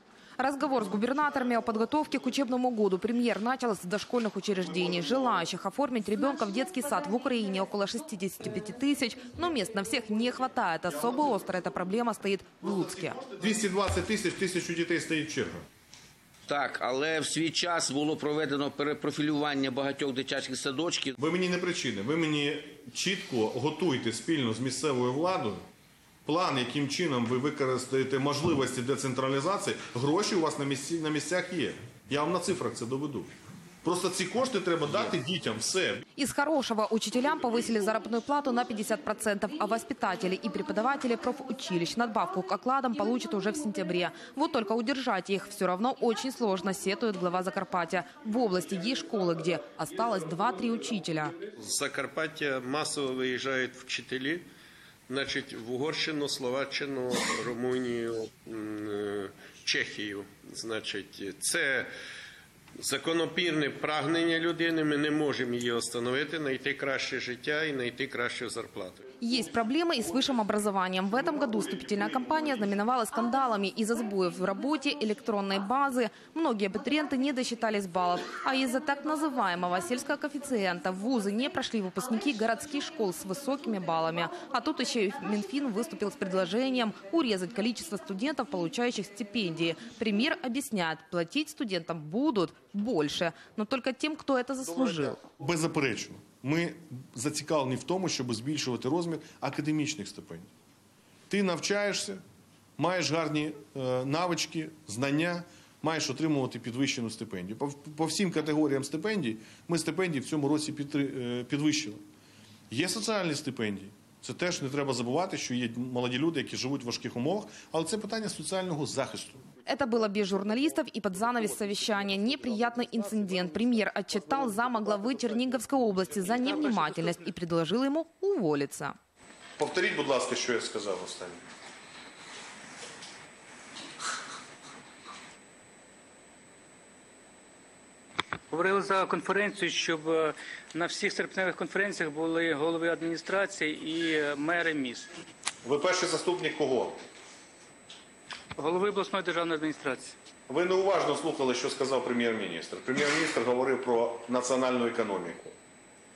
Разговор с губернаторами о подготовке к учебному году премьер начал с дошкольных учреждений. Желающих оформить ребенка в детский сад в Украине около 65 тысяч, но мест на всех не хватает. Особо остро эта проблема стоит в Луцке. 220 тысяч, тысячу детей стоит стоїть черга. Так, але в свій час було проведено перепрофілювання багатьох дитячих садочків. Ви мені не причини. Ви мені чітко готуйте спільно з місцевою владою. План, яким чином ви використаєте можливості децентралізації, гроші у вас на місці, на місцях є. Я вам на цифрах це доведу. Просто ці кошти треба дати дітям. Все из хорошего учителям повысили заработную плату на 50%, а воспитатели и преподаватели профучилищ надбавку к окладам получат уже в сентябре. Вот только удержать их все равно очень сложно, сетует глава Закарпаття. В области есть школы, где осталось 2-3 учителя. С Закарпаття массово выезжают учителі. Значить, в Угорщину, Словаччину, Румунію, е, Чехію. Значить, це законопірне прагнення людини. Ми не можемо її остановити, знайти краще життя і знайти кращу зарплату. Есть проблемы и с высшим образованием. В этом году вступительная кампания знаменовала скандалами из-за сбоев в работе электронной базы. Многие абитуриенты не досчитались баллов. А из-за так называемого сельского коэффициента в вузы не прошли выпускники городских школ с высокими баллами. А тут еще и Минфин выступил с предложением урезать количество студентов, получающих стипендии. Премьер объясняет, платить студентам будут больше, но только тем, кто это заслужил. Беззаперечно, ми зацікавлені в тому, щоб збільшувати розмір академічних стипендій. Ти навчаєшся, маєш гарні е, навички, знання, маєш отримувати підвищену стипендію. По, всім категоріям стипендій ми стипендії в цьому році е, підвищили. Є соціальні стипендії. Це теж не треба забувати, що є молоді люди, які живуть в важких умовах, але це питання соціального захисту. Это было без журналистов и под занавес совещания. Неприятный инцидент. Премьер отчитал зама главы Черниговской области за невнимательность и предложил ему уволиться. Повторить, будь ласка, что я сказав останнє. Говорили за конференцию, чтобы на всех серпневих конференциях были голови администрации и мэры міст. Вы первый заступник кого? голови обласної державної адміністрації. Ви неуважно слухали, що сказав прем'єр-міністр. Прем'єр-міністр говорив про національну економіку.